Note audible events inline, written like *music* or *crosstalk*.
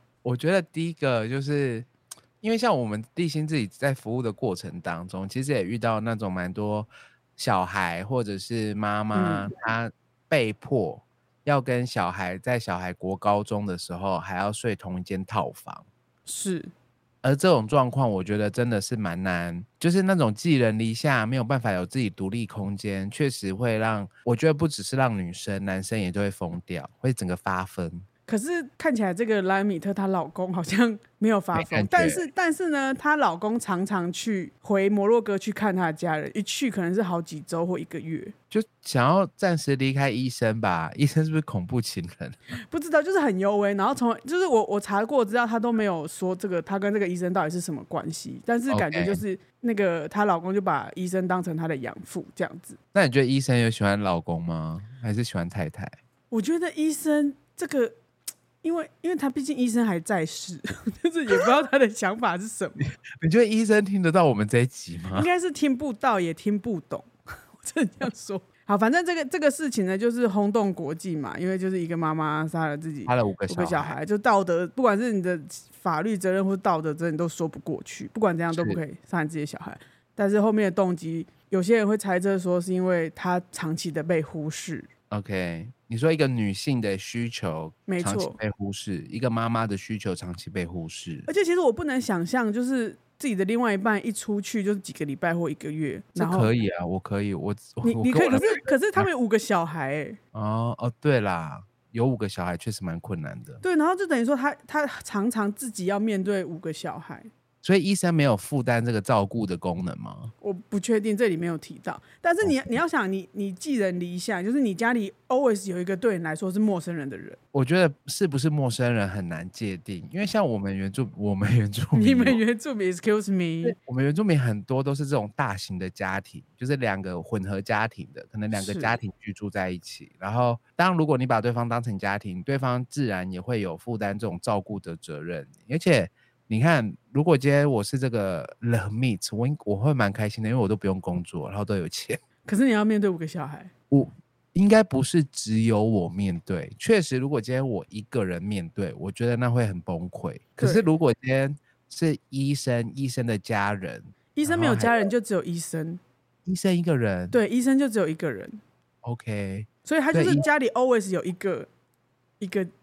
我觉得第一个就是，因为像我们立新自己在服务的过程当中，其实也遇到那种蛮多小孩或者是妈妈，她被迫要跟小孩在小孩国高中的时候还要睡同一间套房，是而这种状况，我觉得真的是蛮难，就是那种寄人篱下，没有办法有自己独立空间，确实会让我觉得不只是让女生，男生也都会疯掉，会整个发疯。可是看起来这个莱米特她老公好像没有发没感疯觉，但是但是呢，她老公常常去回摩洛哥去看她的家人，一去可能是好几周或一个月，就想要暂时离开医生吧，医生是不是恐怖情人？不知道就是很幽微。然后从就是我我查过知道她都没有说这个她跟这个医生到底是什么关系，但是感觉 OK 就是那个她老公就把医生当成她的养父这样子。那你觉得医生有喜欢老公吗？还是喜欢太太？我觉得医生这个。因为，因为他毕竟医生还在世， *laughs* 就是也不知道他的想法是什么。你觉得医生听得到我们这一集吗应？该是听不到也听不懂， *laughs* 我真的这样说。好，反正这个这个事情呢，就是轰动国际嘛，因为就是一个妈妈杀了自己他了五个五小个孩，小孩，就道德，不管是你的法律责任或道德责任都说不过去，不管怎样都是不可以杀你自己的小孩。但是后面的动机，有些人会猜测说是因为他长期的被忽视， OK，你说一个女性的需求没长期错被忽视，一个妈妈的需求长期被忽视，而且其实我不能想象，就是自己的另外一半一出去就是几个礼拜或一个月，这然后可以啊，我可以，我我你我你跟可以，我可的是可是他们有五个小孩、欸，哦哦，对啦，有五个小孩确实蛮困难的，对，然后就等于说他他常常自己要面对五个小孩，所以医生没有负担这个照顾的功能吗？我不确定这里没有提到，但是你哦你要想你你寄人篱下，就是你家里 always 有一个对你来说是陌生人的人，我觉得是不是陌生人很难界定，因为像我们原住我们原住 *laughs* 民你有，们原住民，excuse me，哦对我们原住民很多都是这种大型的家庭，就是两个混合家庭的，可能两个是家庭居住在一起。然后，当然如果你把对方当成家庭，对方自然也会有负担这种照顾的责任。而且，你看，如果今天我是这个 *laughs* love meet，我应我会蛮开心的，因为我都不用工作，然后都有钱。可是你要面对五个小孩，我应该不是只有我面对，确实，如果今天我一个人面对，我觉得那会很崩溃。可是对如果今天是医生，医生的家人。医生没有然后还家人就只有医生，医生一个人，对，医生就只有一个人， ，OK，所以他就对是医家里 always 有一个一个